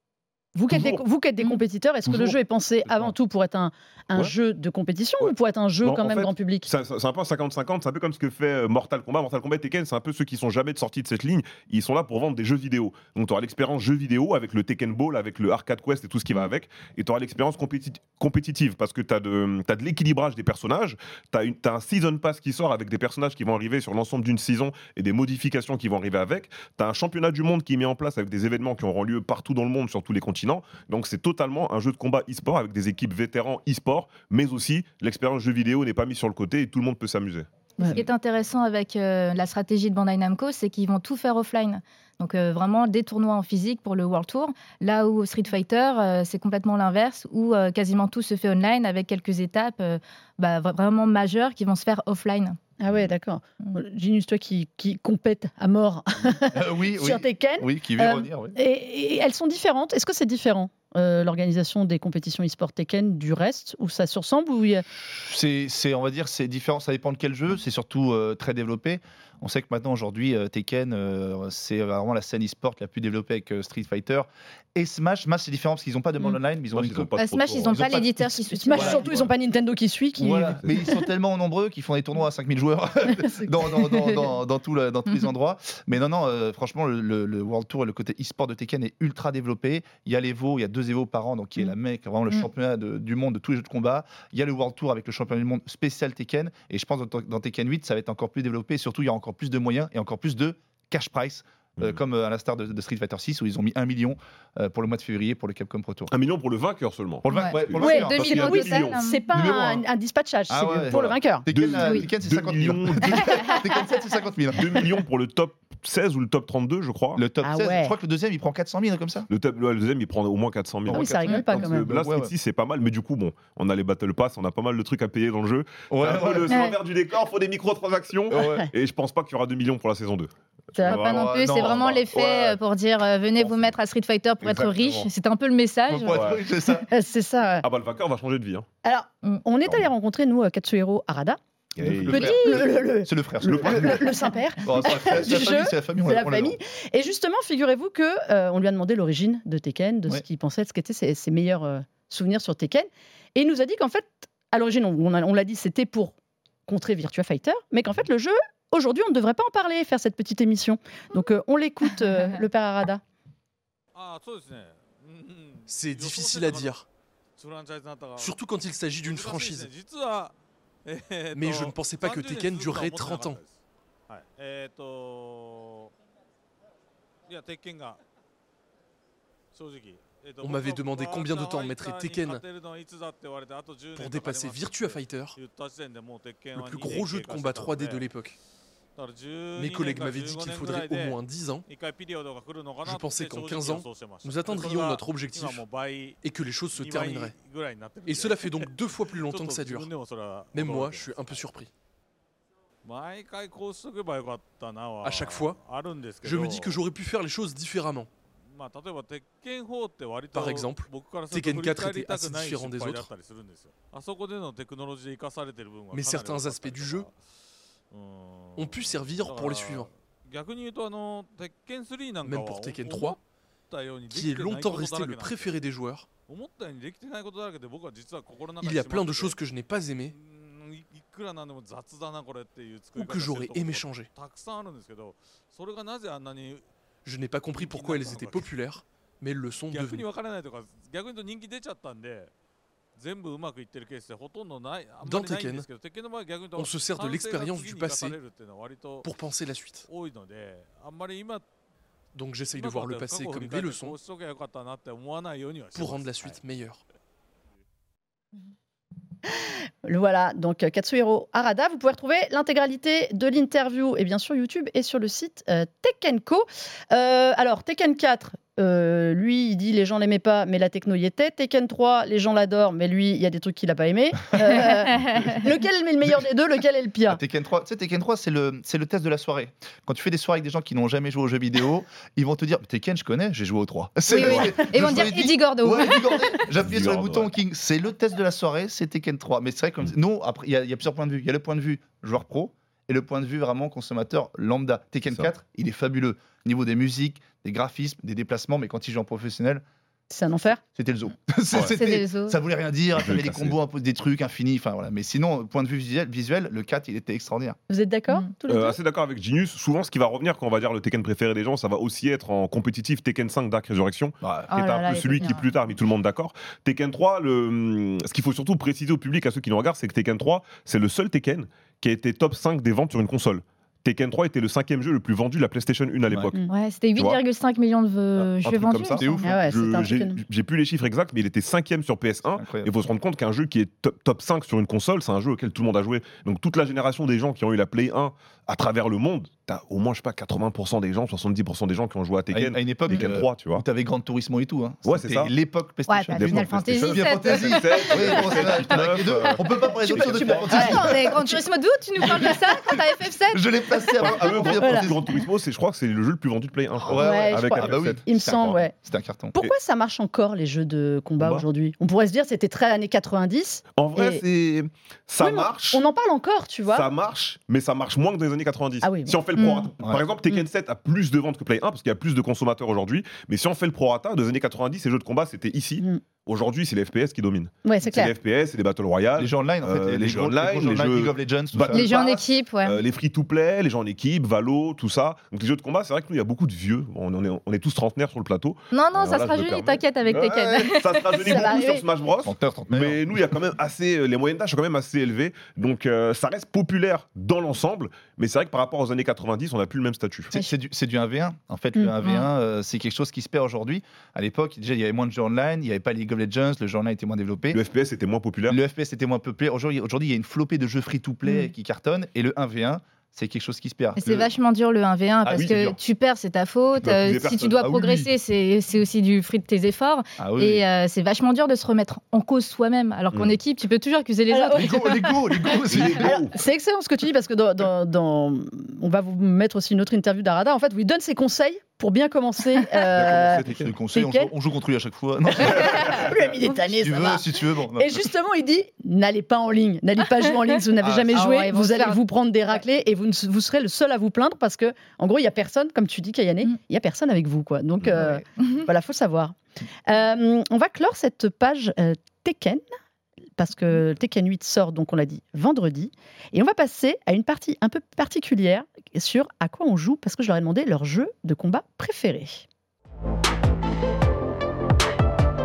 vous qui, êtes des, Toujours. vous qui êtes des Mm. compétiteurs, est-ce que le Toujours. jeu est pensé Complètement. avant tout pour être un, un Ouais. jeu de compétition Ouais. ou pour être un jeu Non, quand en même fait, grand public C'est c'est un peu un 50-50, c'est un peu comme ce que fait euh, Mortal Kombat. Mortal Kombat et Tekken, c'est un peu ceux qui sont jamais sortis de cette ligne. Ils sont là pour vendre des jeux vidéo. Donc tu auras l'expérience jeu vidéo avec le Tekken Ball, avec le Arcade Quest et tout ce qui va avec. Et tu auras l'expérience compétit- compétitive parce que tu as de, t'as de l'équilibrage des personnages. Tu as, un Season Pass qui sort avec des personnages qui vont arriver sur l'ensemble d'une saison et des modifications qui vont arriver avec. Tu as un championnat du monde qui est mis en place avec des événements qui auront lieu partout dans le monde, sur tous les continents. Donc c'est totalement un jeu de combat e-sport avec des équipes vétérans e-sport, mais aussi l'expérience jeu vidéo n'est pas mise sur le côté et tout le monde peut s'amuser. Ce qui est intéressant avec euh, la stratégie de Bandai Namco, c'est qu'ils vont tout faire offline. Donc euh, vraiment des tournois en physique pour le World Tour, là où Street Fighter, euh, c'est complètement l'inverse, où euh, quasiment tout se fait online avec quelques étapes euh, bah, vra- vraiment majeures qui vont se faire offline. Ah ouais, d'accord. Mm. Ginus, toi qui, qui compète à mort Euh, oui, oui. sur Tekken, Oui, qui veut Euh, revenir. oui. et, et elles sont différentes. Est-ce que c'est différent euh, l'organisation des compétitions e-sport Tekken du reste Ou ça se ressemble ou il y a- C'est, c'est- on va dire, c'est différent. Ça dépend de quel jeu. C'est surtout euh, très développé. On sait que maintenant, aujourd'hui, euh, Tekken, euh, c'est vraiment la scène e-sport la plus développée avec euh, Street Fighter et Smash. Smash, c'est différent parce qu'ils n'ont pas de monde online, mais ils ont Moi, une ils co- ont pas À trop Bah, Smash, tort, ils n'ont hein. pas pas de- l'éditeur qui soutient. Smash Voilà, surtout, ils voilà. n'ont pas Nintendo qui suit. Qui... Voilà. Mais ils sont tellement nombreux qu'ils font des tournois à 5000 joueurs dans, dans, dans, dans- dans tout le- dans tous les endroits. Mais non, non, euh, franchement, le, le- le World Tour et le côté e-sport de Tekken est ultra développé. Il y a l'Evo, il y a deux Evo par an, donc qui est la mec, vraiment le Mm. championnat de- du monde de tous les jeux de combat. Il y a le World Tour avec le championnat du monde spécial Tekken. Et je pense que dans, dans Tekken 8, ça va être encore plus développé. Et surtout, il y a encore plus de moyens et encore plus de cash price. euh, Mhm. comme euh, à la star de, de Street Fighter 6 où ils ont mis 1 million euh, pour le mois de février pour le Capcom Pro Tour. Un million pour le vainqueur seulement. Pour le vain- Ouais. ouais, pour le Ouais, vainqueur, deux parce qu'il y a millions, deux oui, ça, millions. là. C'est pas Numéro un, un dispatchage, Ah c'est ouais, pour le voilà. vainqueur. Tekken, Deux- euh, oui. Tekken, c'est 2 50 000. millions, Tekken 7, c'est 50 000. 2 millions pour le top 16 ou le top 32, je crois. Le, Le top Ah 16, ouais. je crois que le deuxième, il prend 400 000 comme ça. top, ouais, le deuxième, il prend au moins 400 000. Ah oui, ça 400 rigole pas quand Donc, même. euh, Là, Ouais, Street ouais. 6, c'est pas mal, mais du coup, bon, on a les Battle Pass, on a pas mal de trucs à payer dans le jeu. Ouais, un peu ouais. le Ouais. revers du décor, faut des microtransactions. Ouais. Et je pense pas qu'il y aura 2 millions pour la saison 2. Ça va Bah, Pas Ouais, non ouais, plus, c'est non, vraiment ouais. l'effet Ouais. euh, pour dire euh, venez vous mettre à Street Fighter pour être riche. Exactement. C'est un peu le message. Pour être- c'est ça. Euh, C'est ça. ouais. Ah bah le vainqueur va changer de vie. hein. Alors, Mm. on est allé rencontrer, nous, euh, Katsuhiro Arada, Et- Le petit, frère. le, le- le- C'est le frère. c'est le- le frère. le- le Saint-Père, Bon, c'est la famille, Du jeu, c'est la famille, on c'est les- la on les- famille. Et justement, figurez-vous que euh, on lui a demandé l'origine de Tekken, de Ouais. ce qu'il pensait, de ce qu'étaient ses, ses meilleurs euh, souvenirs sur Tekken. Et il nous a dit qu'en fait, à l'origine, on, on a- on l'a dit, c'était pour contrer Virtua Fighter, mais qu'en fait, le jeu, aujourd'hui, on ne devrait pas en parler, faire cette petite émission. Donc, euh, on l'écoute, euh, le père Arada. C'est difficile à dire, surtout quand il s'agit d'une franchise. Mais je ne pensais pas que Tekken durerait 30 ans. On m'avait demandé combien de temps mettrait Tekken Pour dépasser Virtua Fighter, Fighter, le plus gros jeu de combat 3D de l'époque. l'époque. Mes collègues m'avaient dit qu'il faudrait au moins 10 ans Je Je pensais qu'en 15 ans, nous atteindrions notre objectif et que les choses se termineraient. Et cela fait donc deux fois plus longtemps que ça dure. Même moi, je suis un peu surpris. À À chaque fois, Je me dis que j'aurais pu faire les choses différemment. Par exemple, Tekken 4 était assez différent des autres. Mais certains aspects du jeu On ont pu pu servir servir pour les suivants, Même même pour Tekken 3, qui est longtemps resté le préféré des joueurs. Il y a plein de choses que je n'ai pas aimées ou que j'aurais aimé changer. changer. Je n'ai pas compris pourquoi elles étaient populaires, mais elles le sont 逆に devenues. 分からないとか逆に言うと人気出ちゃったんで全部うまくいってるケースってほとんどないあんまりないんですけど Tekken の場合は逆に言 On うと se sert de 反省が l'expérience 次 du に生かさ passé れるっていうのは割と pour penser la suite. 多いのであんまり今 Donc j'essaye 今 de と voir なっ le ては過 passé 去を振 comme り des 返ってこ leçons うしとけばよかったなって思わないようにはしてま pour す rendre la はい suite meilleure. Le Voilà, donc euh, Katsuhiro Arada. Vous pouvez retrouver l'intégralité de l'interview et bien sûr YouTube et sur le site euh, Tekken Co. Euh, alors, Tekken 4, euh, lui, il dit les gens l'aimaient pas, mais la techno y était. Tekken 3, les gens l'adorent, mais lui, il y a des trucs qu'il n'a pas aimé. Euh, lequel est le meilleur des deux Lequel est le Ah, pire Tekken 3, tu sais, Tekken 3, c'est le, c'est le test de la soirée. Quand tu fais des soirées avec des gens qui n'ont jamais joué aux jeux vidéo, ils vont te dire Tekken, je connais, j'ai joué au 3. Oui, oui. Et je vont vous dire l'ai dit. Eddie Gordo. Ouais, Eddie Gordet. J'appuyais sur le Gordo, bouton ouais. King. C'est le test de la soirée, c'est Tekken 3. Mais c'est vrai, comme Mm. nous, après, il y, a- il y a plusieurs points de vue. Il y a le point de vue joueur pro et le point de vue vraiment consommateur lambda. Tekken C'est ça. 4, il est fabuleux. Niveau des musiques, des graphismes, des déplacements, mais quand il joue en professionnel, C'est un enfer. c'était le zoo. C'est des os. Ça voulait rien dire, Je il y vais avait le des casser. combos, un peu des trucs infinis, enfin voilà. Mais sinon, point de vue visuel, visuel, le 4, il était extraordinaire. Vous êtes d'accord Mm. tous les Euh, deux assez d'accord avec Genius. Souvent, ce qui va revenir quand on va dire le Tekken préféré des gens, ça va aussi être en compétitif Tekken 5 Dark Resurrection, qui Oh est là un là, peu il celui était qui bien. plus tard a mis tout le monde d'accord. Tekken 3, le, hum, ce qu'il faut surtout préciser au public, à ceux qui nous regardent, c'est que Tekken 3, c'est le seul Tekken qui a été top 5 des ventes sur une console. Tekken 3 était le cinquième jeu le plus vendu de la PlayStation 1 à l'époque. Ouais, c'était Tu vois 8,5 millions de euh, Un jeux truc vendus. comme ça. hein. il me C'est semble. ouf. Ah ouais, Je- c'était un truc J'ai énorme. j'ai plus les chiffres exacts, mais il était cinquième sur PS1. Et Incroyable. il faut se rendre compte qu'un jeu qui est top, top 5 sur une console, c'est un jeu auquel tout le monde a joué. Donc toute la génération des gens qui ont eu la Play 1 à travers le monde, t'as au moins, je sais pas, 80% des gens, 70% des gens qui ont joué à À une, Tekken, à une époque Tekken euh, 3, tu où vois. t'avais Grand Turismo et tout. Hein. Ouais, c'est C'était ça. L'époque Ouais, PlayStation. t'as Des Final fois, Fantasy PlayStation. Final 7. Fantasy. Oui, bon, c'est vrai, putain, avec les deux. euh, on peut pas parler Tu d'autres peux- choses de tu Final peux- Fantasy. Ouais. Attends, mais Grand Turismo d'où tu nous parles de ça quand t'as FF7 Je l'ai placé avant. Ah, le avant Grand, Final Fantasy. Grand Turismo, c'est- je crois que c'est le jeu le plus vendu de Play 1, je crois. Ouais, je avec crois. la Ah bah oui. cassette. Il me C'est semble, incroyable. ouais. C'était un carton. Pourquoi ça marche encore les jeux de combat, Combat aujourd'hui On pourrait se dire c'était très années 90. En vrai, Et- c'est ça Oui, mais marche. On en parle encore, tu vois. Ça marche, mais ça marche moins que dans les années 90. Ah oui, Si on fait le Mm. prorata, Ouais. par exemple, Tekken 7 a plus de ventes que Play 1 parce qu'il y a plus de consommateurs aujourd'hui. Mais si on fait le prorata, des années 90, ces jeux de combat c'était ici. Mm. Aujourd'hui, c'est les FPS qui dominent. Ouais, c'est C'est clair. les FPS, c'est les Battle Royale, Les jeux online, en fait. Euh, les jeux gros- online, gros les jeux- League of Legends, tout Bah, ça. Les gens en passe, équipe, ouais. euh, les free-to-play, les gens en équipe, Valo, tout ça. Donc les jeux de combat, c'est vrai que nous, il y a beaucoup de vieux. On, on est, on est tous trentenaires sur le plateau. non, non, euh, ça se voilà, je me rajeunit, permets. t'inquiète avec Ouais, Tekken. ça se rajeunit Ça va beaucoup sur arriver. Smash Bros. 39, 39. Mais nous, il y a quand même assez. euh, Les moyennes d'âge sont quand même assez élevées. Donc, euh, ça reste populaire dans l'ensemble. Mais c'est vrai que par rapport aux années 90, on n'a plus le même statut. C'est- C'est du, c'est du 1v1. En fait, Mm, le 1v1, euh, c'est quelque chose qui se perd aujourd'hui. À l'époque, déjà, il y avait moins de jeux online, il n'y avait pas League of Legends, le jeu online était moins développé. Le FPS était moins populaire. Le FPS était moins peuplé. Aujourd'hui, aujourd'hui, il y a une flopée de jeux free-to-play qui cartonnent, et le 1v1, c'est quelque chose qui se perd. Et Euh, C'est Le- vachement dur le 1v1 Ah parce oui, c'est que dur. tu perds, c'est ta faute. Tu dois Euh, accuser si tu personne. dois Ah oui. progresser, c'est c'est aussi du fruit de tes efforts. Ah oui. Et euh, c'est vachement dur de se remettre en cause soi-même. Alors qu'en Mm. équipe, tu peux toujours accuser les Alors, autres. L'ego, l'ego, l'ego, c'est- Les- Alors, Oh. c'est excellent ce que tu dis parce que dans, dans- dans- on va vous mettre aussi une autre interview d'Arada en fait où il donne ses conseils pour bien commencer. euh, Bien commencé, t'es- t'es conseil, on, Tekken. joue, on joue contre lui à chaque fois. Non, Lui a mis des tannées, si tu ça veux, va. si tu veux. Bon, non. Et justement, il dit n'allez pas en ligne, n'allez pas jouer en ligne si vous n'avez Ah, jamais ah joué, ouais, ils vont vous se allez faire- vous prendre des raclés et vous, ne- vous serez le seul à vous plaindre parce que, en gros, il y a personne, comme tu dis, Kayane, il Mm. y a personne avec vous, quoi. Donc euh, voilà, faut le savoir. Euh, on va clore cette page euh, Tekken parce que Tekken 8 sort, donc on l'a dit, vendredi. Et on va passer à une partie un peu particulière sur à quoi on joue, parce que je leur ai demandé leur jeu de combat préféré.